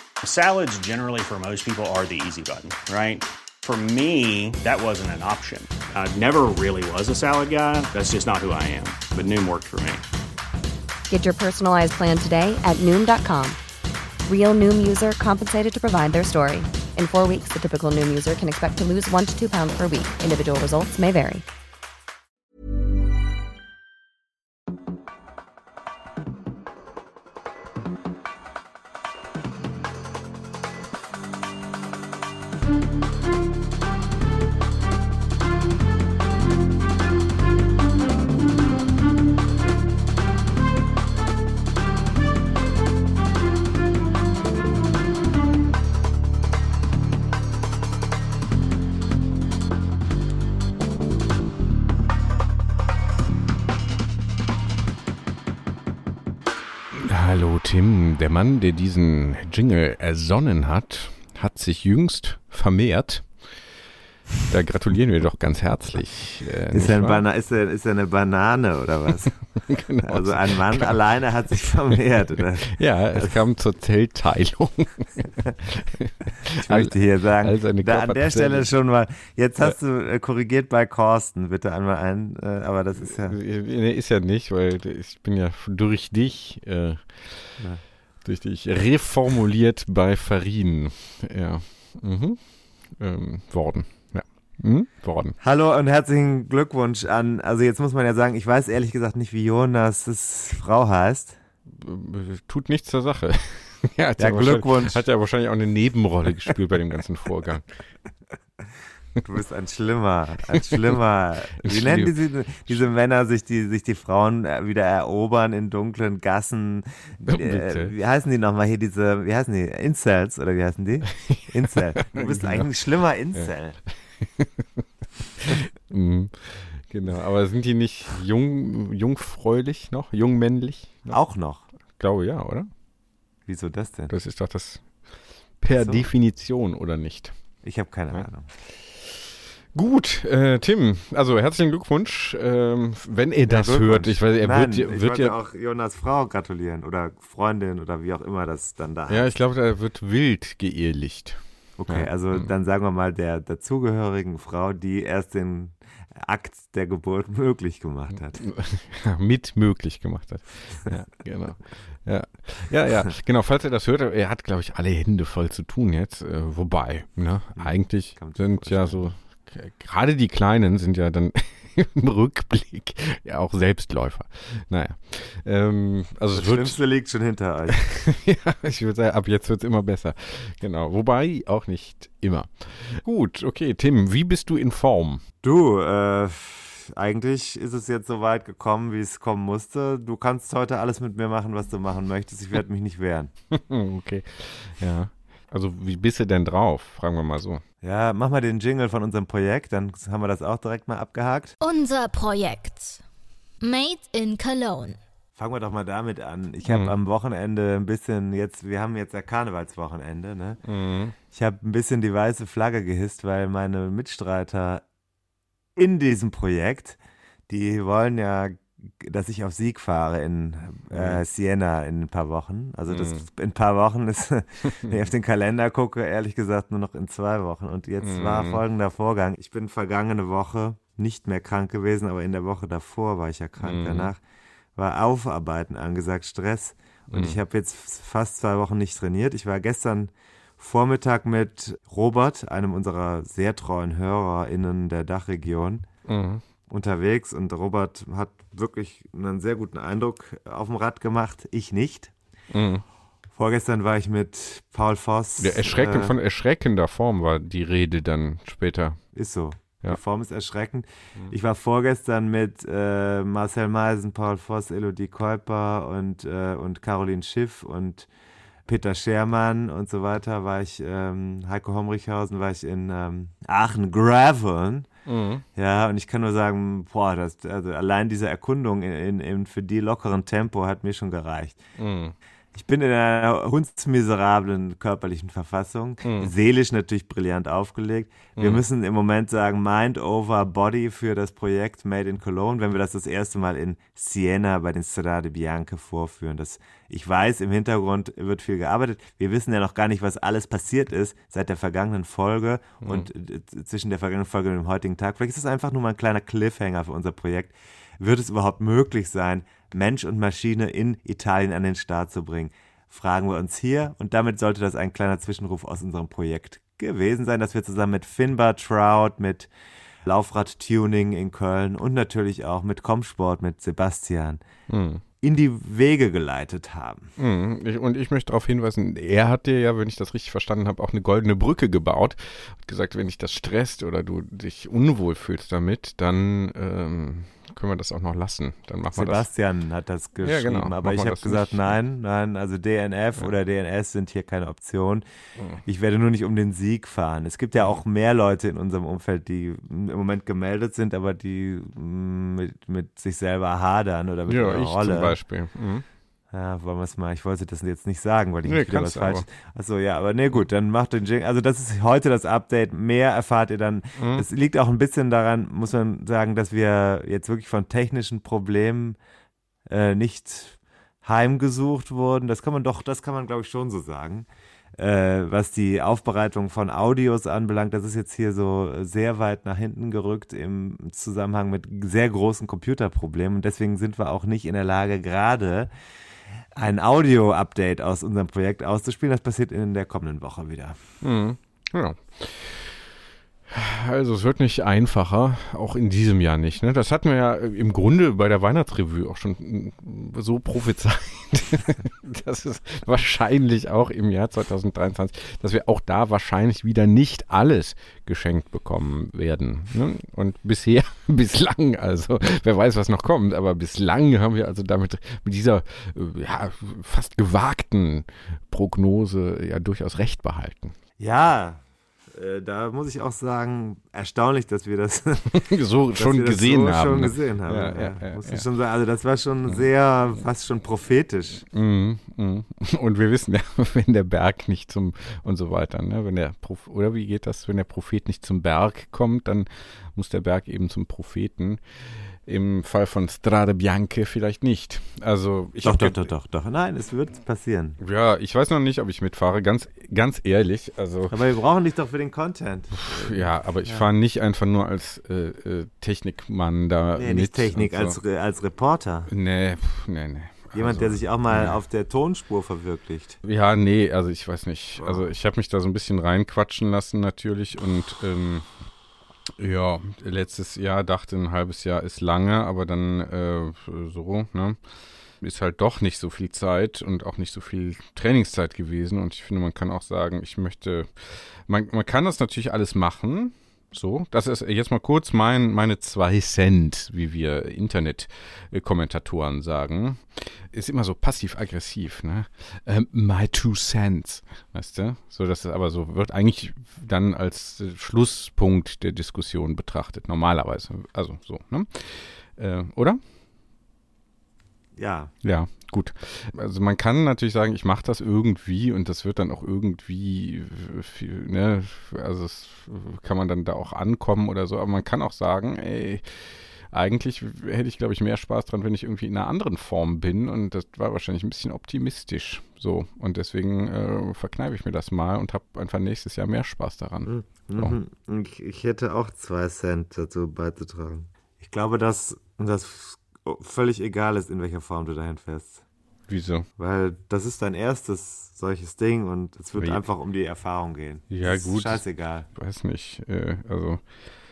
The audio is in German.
Salads, generally, for most people, are the easy button, right? For me, that wasn't an option. I never really was a salad guy. That's just not who I am. But Noom worked for me. Get your personalized plan today at Noom.com. Real Noom user compensated to provide their story. In four weeks, the typical Noom user can expect to lose one to two pounds per week. Individual results may vary. Mann, der diesen Jingle ersonnen hat, hat sich jüngst vermehrt. Da gratulieren wir doch ganz herzlich. Äh, Ist er, ist, er, ist er eine Banane oder was? genau. Also ein Mann alleine hat sich vermehrt. Oder? ja, es kam zur Zellteilung. Ich möchte hier sagen, da an der. Stelle schon mal, jetzt hast du äh, korrigiert bei Korsten, bitte einmal ein, äh, aber das ist ja, Nee, ist ja nicht, weil ich bin ja durch dich, äh, dich reformuliert bei Farin, ja, mhm. ähm, worden, ja, mhm. worden. Hallo und herzlichen Glückwunsch an, also jetzt muss man ja sagen, ich weiß ehrlich gesagt nicht, wie Jonas' Frau heißt. Tut nichts zur Sache. ja, Ja, Glückwunsch. Hat ja wahrscheinlich auch eine Nebenrolle gespielt bei dem ganzen Vorgang. Du bist ein Schlimmer, ein Schlimmer. Wie nennen diese, diese Männer sich die, sich die Frauen äh, wieder erobern in dunklen Gassen? Bitte. Äh, wie heißen die nochmal hier, diese, wie heißen die? Incels oder wie heißen die? Incel. Du bist Genau. eigentlich ein schlimmer Incel. Mhm. Genau, aber sind die nicht jung, jungfräulich noch, jungmännlich? Noch? Auch noch. Ich glaube ja, oder? Wieso das denn? Das ist doch das per So. Definition, oder nicht? Ich habe keine Ja. Ahnung. Gut, äh, Tim, also herzlichen Glückwunsch, ähm, wenn er das Glückwunsch. hört. Ich weiß, er Nein, wird, ich wird ja, auch Jonas Frau gratulieren oder Freundin oder wie auch immer das dann da ja, ich glaube, er wird wild geehelicht. Okay, Ja. also Mhm. dann sagen wir mal der dazugehörigen Frau, die erst den Akt der Geburt möglich gemacht hat. mit möglich gemacht hat. Ja, genau. Ja, ja, ja, genau. Falls er das hört, er hat, glaube ich, alle Hände voll zu tun jetzt. Äh, wobei, ne, eigentlich man sich sind ja so, gerade die Kleinen sind ja dann im Rückblick ja auch Selbstläufer. Naja, ähm, also Das Schlimmste liegt schon hinter euch. ja, ich würde sagen, ab jetzt wird es immer besser. Genau, wobei auch nicht immer. Gut, okay, Tim, wie bist du in Form? Du, äh, eigentlich ist es jetzt so weit gekommen, wie es kommen musste. Du kannst heute alles mit mir machen, was du machen möchtest. Ich werde mich nicht wehren. okay, ja. Also wie bist du denn drauf? Fragen wir mal so. Ja, mach mal den Jingle von unserem Projekt, dann haben wir das auch direkt mal abgehakt. Unser Projekt. Made in Cologne. Fangen wir doch mal damit an. Ich habe Mhm. am Wochenende ein bisschen jetzt, wir haben jetzt ja Karnevalswochenende, ne? Ich habe ein bisschen die weiße Flagge gehisst, weil meine Mitstreiter in diesem Projekt, die wollen ja, dass ich auf Sieg fahre in äh, Siena in ein paar Wochen. Also das in ein paar Wochen ist, wenn ich auf den Kalender gucke, ehrlich gesagt nur noch in zwei Wochen. Und jetzt war folgender Vorgang. Ich bin vergangene Woche nicht mehr krank gewesen, aber in der Woche davor war ich ja krank. Danach war Aufarbeiten angesagt, Stress. Und ich habe jetzt fast zwei Wochen nicht trainiert. Ich war gestern Vormittag mit Robert, einem unserer sehr treuen HörerInnen der Dachregion, unterwegs. Und Robert hat wirklich einen sehr guten Eindruck auf dem Rad gemacht. Ich nicht. Vorgestern war ich mit Paul Voss. Der erschreckend, äh, von erschreckender Form war die Rede dann später. Ist so. Ja. Mhm. Die Form ist erschreckend. Ich war vorgestern mit äh, Marcel Meisen, Paul Voss, Elodie Keuper und, äh, und Caroline Schiff und Peter Schermann und so weiter, war ich, ähm, Heiko Homrichhausen, war ich in ähm, Aachen Graveln. Mhm. Ja, und ich kann nur sagen, boah, das, also allein diese Erkundung in, in, in für die lockeren Tempo hat mir schon gereicht. Mhm. Ich bin in einer hundsmiserablen körperlichen Verfassung, Mhm. seelisch natürlich brillant aufgelegt. Wir Mhm. müssen im Moment sagen Mind over Body für das Projekt Made in Cologne, wenn wir das das erste Mal in Siena bei den Strade Bianche vorführen. Das, ich weiß, im Hintergrund wird viel gearbeitet. Wir wissen ja noch gar nicht, was alles passiert ist seit der vergangenen Folge Mhm. und äh, zwischen der vergangenen Folge und dem heutigen Tag. Vielleicht ist es einfach nur mal ein kleiner Cliffhanger für unser Projekt. Wird es überhaupt möglich sein, Mensch und Maschine in Italien an den Start zu bringen? Fragen wir uns hier und damit sollte das ein kleiner Zwischenruf aus unserem Projekt gewesen sein, dass wir zusammen mit Finbar Trout, mit Laufrad-Tuning in Köln und natürlich auch mit Comsport, mit Sebastian Mhm. in die Wege geleitet haben. Mhm. Ich, und ich möchte darauf hinweisen, er hat dir ja, wenn ich das richtig verstanden habe, auch eine goldene Brücke gebaut. Hat gesagt, wenn dich das stresst oder du dich unwohl fühlst damit, dann ähm, können wir das auch noch lassen. Dann machen wir das. Sebastian hat das geschrieben, Ja, genau. aber ich habe gesagt, nicht. nein, nein, also DNF Ja. oder DNS sind hier keine Option. Mhm. Ich werde nur nicht um den Sieg fahren. Es gibt ja auch mehr Leute in unserem Umfeld, die im Moment gemeldet sind, aber die mm, mit, mit sich selber hadern oder mit Ja, ihrer ich Rolle. zum Beispiel. Mhm. Ja, wollen wir es mal, ich wollte das jetzt nicht sagen, weil ich Nee, nicht wieder was falsch. Achso, ja, aber nee, gut, dann macht den Jingle. Also das ist heute das Update. Mehr erfahrt ihr dann. Mhm. Es liegt auch ein bisschen daran, muss man sagen, dass wir jetzt wirklich von technischen Problemen äh, nicht heimgesucht wurden. Das kann man doch, das kann man glaube ich schon so sagen. Äh, was die Aufbereitung von Audios anbelangt, das ist jetzt hier so sehr weit nach hinten gerückt im Zusammenhang mit sehr großen Computerproblemen. Und deswegen sind wir auch nicht in der Lage, gerade ein Audio-Update aus unserem Projekt auszuspielen. Das passiert in der kommenden Woche wieder. Mhm. Ja. Also es wird nicht einfacher, auch in diesem Jahr nicht. Ne? Das hatten wir ja im Grunde bei der Weihnachtsrevue auch schon mm, so prophezeit, dass es wahrscheinlich auch im Jahr 2023, dass wir auch da wahrscheinlich wieder nicht alles geschenkt bekommen werden. Ne? Und bisher, bislang, also wer weiß, was noch kommt, aber bislang haben wir also damit mit dieser äh, ja, fast gewagten Prognose ja durchaus recht behalten. Ja, äh, da muss ich auch sagen, erstaunlich, dass wir das, so wir schon das gesehen so haben. schon ne? gesehen haben. Ja, Ja, ja, ja, muss ja. ich schon sagen. Also das war schon sehr, fast schon prophetisch. Mhm, mhm. Und wir wissen ja, wenn der Berg nicht zum und so weiter, ne? Wenn der Proph oder wie geht das, wenn der Prophet nicht zum Berg kommt, dann muss der Berg eben zum Propheten. Im Fall von Strade Bianche vielleicht nicht. Also ich Doch, doch, doch, doch, doch. Nein, es wird passieren. Ja, ich weiß noch nicht, ob ich mitfahre. Ganz, ganz ehrlich. Also Aber wir brauchen dich doch für den Content. ja, aber ich Ja. fahre nicht einfach nur als äh, äh, Technikmann da Nee, nicht Technik, als, so. Re- als Reporter. Nee, nee, nee. Jemand, Also- der sich auch mal nee. auf der Tonspur verwirklicht. Ja, nee, also ich weiß nicht. Also ich habe mich da so ein bisschen reinquatschen lassen natürlich und ähm, ja, letztes Jahr dachte ein halbes Jahr ist lange, aber dann äh, so, ne? Ist halt doch nicht so viel Zeit und auch nicht so viel Trainingszeit gewesen. Und ich finde, man kann auch sagen, ich möchte, man, man kann das natürlich alles machen. So, das ist jetzt mal kurz mein, meine zwei Cent, wie wir Internet-Kommentatoren sagen. Ist immer so passiv-aggressiv, ne? Ähm, my two cents, weißt du? So, dass es aber so wird eigentlich dann als Schlusspunkt der Diskussion betrachtet, normalerweise. Also so, ne? Äh, oder? Ja. Ja, gut. Also man kann natürlich sagen, ich mache das irgendwie und das wird dann auch irgendwie, viel, ne, also es kann man dann da auch ankommen oder so, aber man kann auch sagen, ey, eigentlich hätte ich, glaube ich, mehr Spaß dran, wenn ich irgendwie in einer anderen Form bin und das war wahrscheinlich ein bisschen optimistisch so und deswegen äh, verkneife ich mir das mal und habe einfach nächstes Jahr mehr Spaß daran. Mhm. Ich, ich hätte auch zwei Cent dazu beizutragen. Ich glaube, dass das völlig egal ist, in welcher Form du dahin fährst. Wieso? Weil das ist dein erstes solches Ding und es wird Wie- einfach um die Erfahrung gehen. Ja, Das gut. Scheißegal. Weiß nicht, äh, also